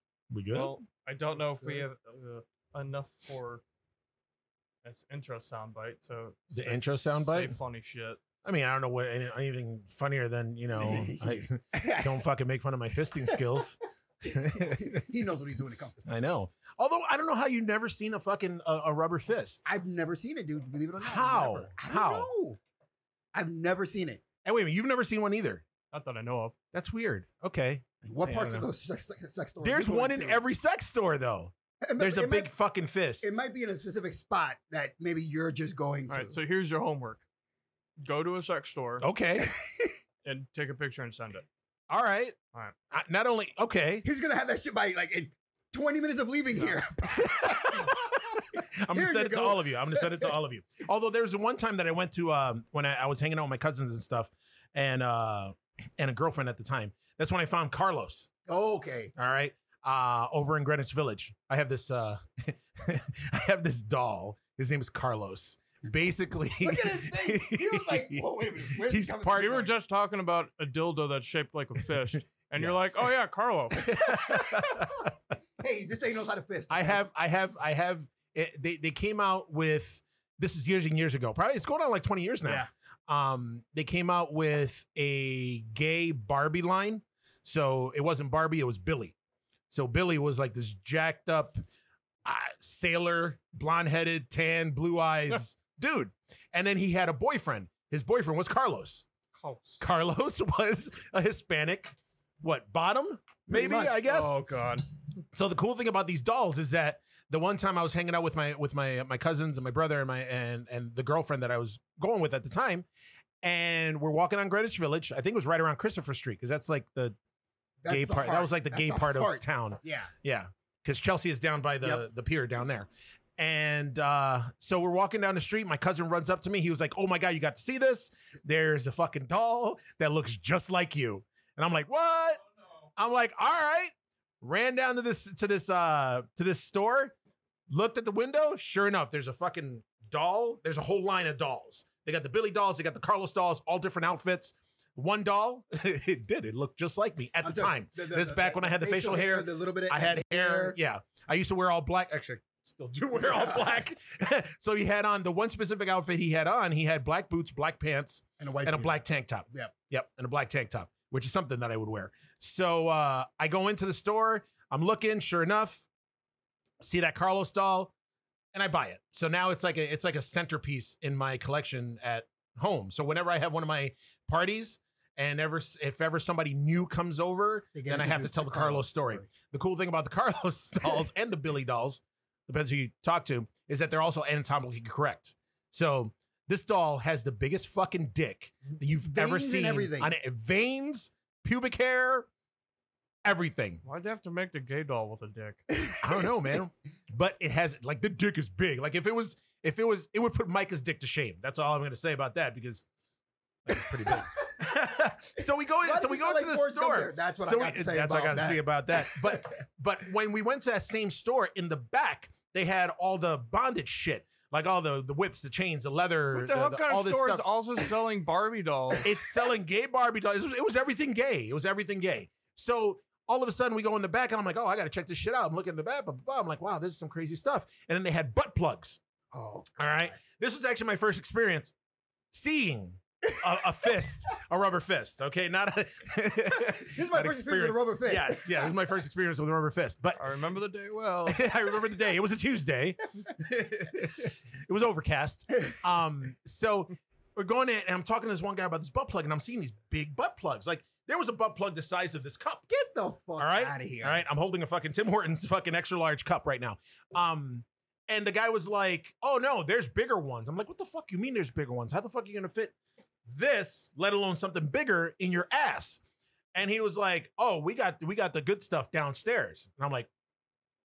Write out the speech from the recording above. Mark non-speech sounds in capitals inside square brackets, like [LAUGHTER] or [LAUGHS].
We good? Well, I don't know if we have Good. uh, enough for this intro soundbite. So the say- intro say soundbite. funny shit. I mean, I don't know what any, anything funnier than you [LAUGHS] know. I [LAUGHS] don't fucking make fun of my fisting skills. he knows what he's doing. It comes. To I know. Although I don't know how you never seen a fucking a, a rubber fist. I've never seen it, dude. Believe it or not. I've How? never. I don't How? know. I've never seen it. And wait a minute, you've never seen one either. Not that I know of. That's weird. Okay. What Hey, I parts don't of know. those sex, sex, sex stores? There's you go one in into? every sex store though. [LAUGHS] It might- There's a it big might- fucking fist. It might be in a specific spot that maybe you're just going All to. right. So here's your homework. Go to a sex store Okay. and take a picture and send it. All right. All right. I, not only okay. he's gonna have that shit by like in 20 minutes of leaving No. here. [LAUGHS] [LAUGHS] I'm Here gonna you send it to go. all of you. I'm gonna send it to all of you. [LAUGHS] Although there was one time that I went to um, when I, I was hanging out with my cousins and stuff, and uh, and a girlfriend at the time. That's when I found Carlos. Okay. All right, uh, over in Greenwich Village, I have this uh, [LAUGHS] I have this doll. His name is Carlos. Basically, Look [LAUGHS] at his thing. He was like, whoa, [LAUGHS] wait a minute. Where's He's [LAUGHS] this part- We conversation were going? just talking about a dildo that's shaped [LAUGHS] like a fish, and you're like, Yes. "Oh yeah, [LAUGHS] Carlo." hey, this ain't knows how to fist. I have, I have, I have. It, they they came out with this is years and years ago. Probably it's going on like twenty years now. Yeah. Um, they came out with a gay Barbie line, so it wasn't Barbie, it was Billy. So Billy was like this jacked up uh, sailor, blonde headed, tan, blue eyes [LAUGHS] dude, and then he had a boyfriend. His boyfriend was Carlos. Close. Carlos [LAUGHS] was a Hispanic, what bottom? Pretty Maybe much. I guess. Oh god. So the cool thing about these dolls is that the one time I was hanging out with my with my my cousins and my brother and my and and the girlfriend that I was going with at the time, and we're walking on Greenwich Village. I think it was right around Christopher Street because that's like the That's gay the part. That heart. was like the That's gay part [LAUGHS] heart. of town. Yeah. Yeah, because Chelsea is down by the Yep. the pier down there. And uh, so we're walking down the street. My cousin runs up to me. He was like, "Oh my god, you got to see this! There's a fucking doll that looks just like you." And I'm like, "What?" I'm like, "All right." Ran down to this to this uh to this store, looked at the window. Sure enough, there's a fucking doll. There's a whole line of dolls. They got the Billy dolls. They got the Carlos dolls. All different outfits. One doll, [LAUGHS] it did. It looked just like me at I'm the telling- time. This back when I had the facial hair, the little bit of I had hair. Yeah. I used to wear all black. Actually, still do wear [LAUGHS] all black. [LAUGHS] so he had on the one specific outfit he had on, he had black boots, black pants, and a white and a beard. black tank top. Yep. Yep. And a black tank top, which is something that I would wear. So uh, I go into the store. I'm looking. Sure enough, see that Carlos doll, and I buy it. So now it's like a it's like a centerpiece in my collection at home. So whenever I have one of my parties, and ever if ever somebody new comes over, They get then I have to introduced tell the Carlos story. The cool thing about the [LAUGHS] Carlos dolls and the Billy dolls, depends who you talk to, is that they're also anatomically correct. So this doll has the biggest fucking dick that you've ever Veins and seen. everything. On it. Veins, pubic hair, everything. Why'd they have to make the gay doll with a dick? I don't know, [LAUGHS] man. But it has like the dick is big. Like if it was, if it was, it would put Micah's dick to shame. That's all I'm gonna say about that because like, it's pretty big. [LAUGHS] [LAUGHS] so we go Why in. did So we you go sound into like the Forrest Gump store. there? That's what So I we- got to say that's what about I got to that. say about that. [LAUGHS] But but when we went to that same store in the back, they had all the bondage shit, like all the the whips, the chains, the leather, What the hell the- kind all of this store stuff is also selling Barbie dolls? [LAUGHS] it's selling gay Barbie dolls. It was, it was everything gay. It was everything gay. So all of a sudden we go in the back and I'm like, oh, I gotta check this shit out. I'm looking in the back, blah, blah, blah. I'm like, wow, this is some crazy stuff. And then they had butt plugs. Oh, All right. This was actually my first experience seeing a, a fist, a rubber fist. Okay, not a [LAUGHS] this is [LAUGHS] my That first experience with a rubber fist. Yes, yeah, this is my first experience with a rubber fist. But I remember the day [LAUGHS] well. I remember the day. It was a Tuesday. it was overcast. Um, so we're going in, and I'm talking to this one guy about this butt plug, and I'm seeing these big butt plugs. Like there was a butt plug the size of this cup. [LAUGHS] Get the fuck right. out of here. All right, I'm holding a fucking Tim Hortons fucking extra large cup right now. Um, and the guy was like, "Oh no, there's bigger ones." I'm like, "What the fuck you mean there's bigger ones? How the fuck are you gonna fit this, let alone something bigger, in your ass?" And he was like, "Oh, we got we got the good stuff downstairs." And I'm like,